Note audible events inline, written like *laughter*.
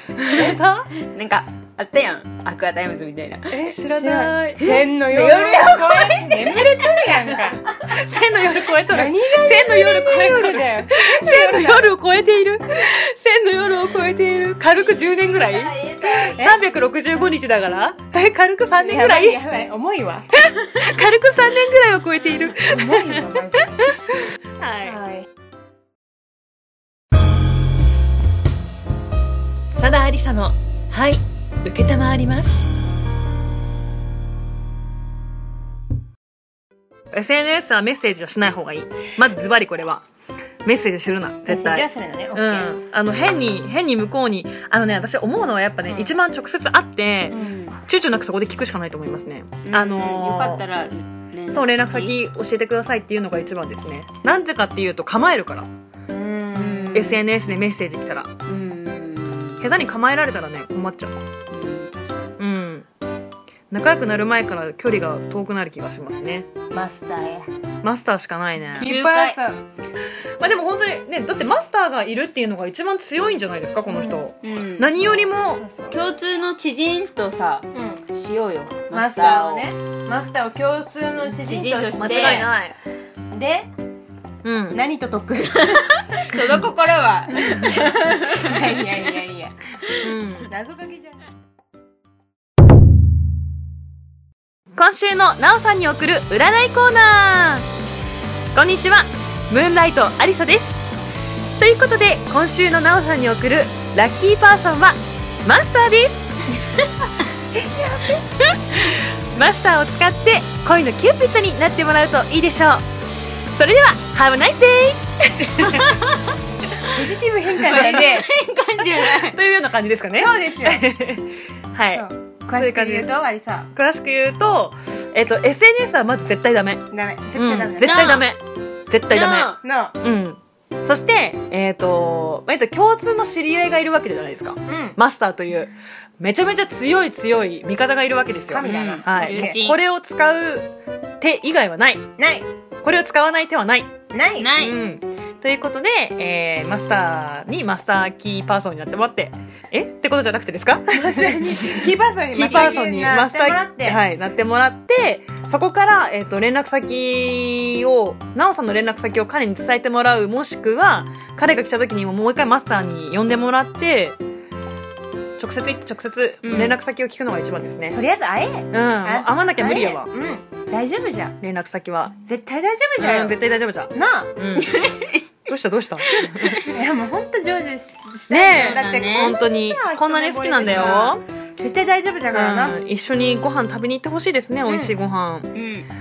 のかなんかあったやんアクアタイムズみたいなえ知らない天の夜を夜を越えて眠れとるやんか千の夜超えとる何が千の夜超えと夜るだよ千の夜を超えている千の夜を超えている軽く10年ぐらい365日だからえ軽く3年ぐらいやばやばい重いわ軽く3年ぐらいを超えている重いわマジでははいいさだありさのはい受けたまわります SNS はメッセージをしない方がいいまずズバリこれはメッセージするな絶対メッセージはするのうね。ん、あの変に変に向こうにあのね私思うのはやっぱね、うん一番直接会ってう、ん躊躇なくそこで聞くしかないと思いますね、うんあのよかったら連そう連絡先教えてくださいっていうのが一番ですねなんでかっていうと構えるから、ううんん。 SNS でメッセージ来たらうん下手に構えられたらね困っちゃううん仲良くなる前から距離が遠くなる気がしますねマスターや。マスターしかないねきいっぱいさ。まあでも本当にねだってマスターがいるっていうのが一番強いんじゃないですかこの人、うん何よりもそうそう共通の知人とさうんしようよマスターをね。マスターを共通の知人と知人しとて。して間違いない。で、うん何と得いその心はやいやいやいや。うん謎解きじゃん。今週のなおさんに送る占いコーナーこんにちはムーンライトありさですということで今週のなおさんに送るラッキーパーソンはマスターです *laughs* マスターを使って恋のキューピッドになってもらうといいでしょうそれではハブナイスデポジティブ変換だ *laughs* ね。イというような感じですかねそうですよ。 *laughs* はいそう詳しく言うと、ありさ。詳しく言うと、えっと、SNS はまず絶対ダメダメ。絶う対ダんメ。絶対ダメ絶対ダメの。うん。そして、えっ、と、えっ、と、共通の知り合いがいるわけじゃないですか。うん。マスターという、めちゃめちゃ強い強い味方がいるわけですよ。神だな。うんはオッケい。人これを使う手以外はない。ーない。これを使わない手はない。ない。なういん。ということで、えー、マスターにマスターキーパーソンになってもらって、えってことじゃなくてですかキーパーソンにキーパーソンにママススタターーにになってもらって。はい、なってもらってそこから、えっと連絡先を奈緒さんの連絡先を彼に伝えてもらうもしくは彼が来た時にももう一回マスターに呼んでもらって直接直接うん連絡先を聞くのが一番ですね、とりあえず会え。うんもう会わなきゃ無理やわ会えうん。大丈夫じゃん。連絡先は、絶対大丈夫じゃうんん、よ。絶対大丈夫じゃん、なあ。 *laughs* うんどうしたどうしたいやもう本当成就ししたねいえだってね本当にこんなに好きなんだよ、絶対大丈夫だからな、うん、一緒にご飯食べに行ってほしいですね美味しいご飯、うん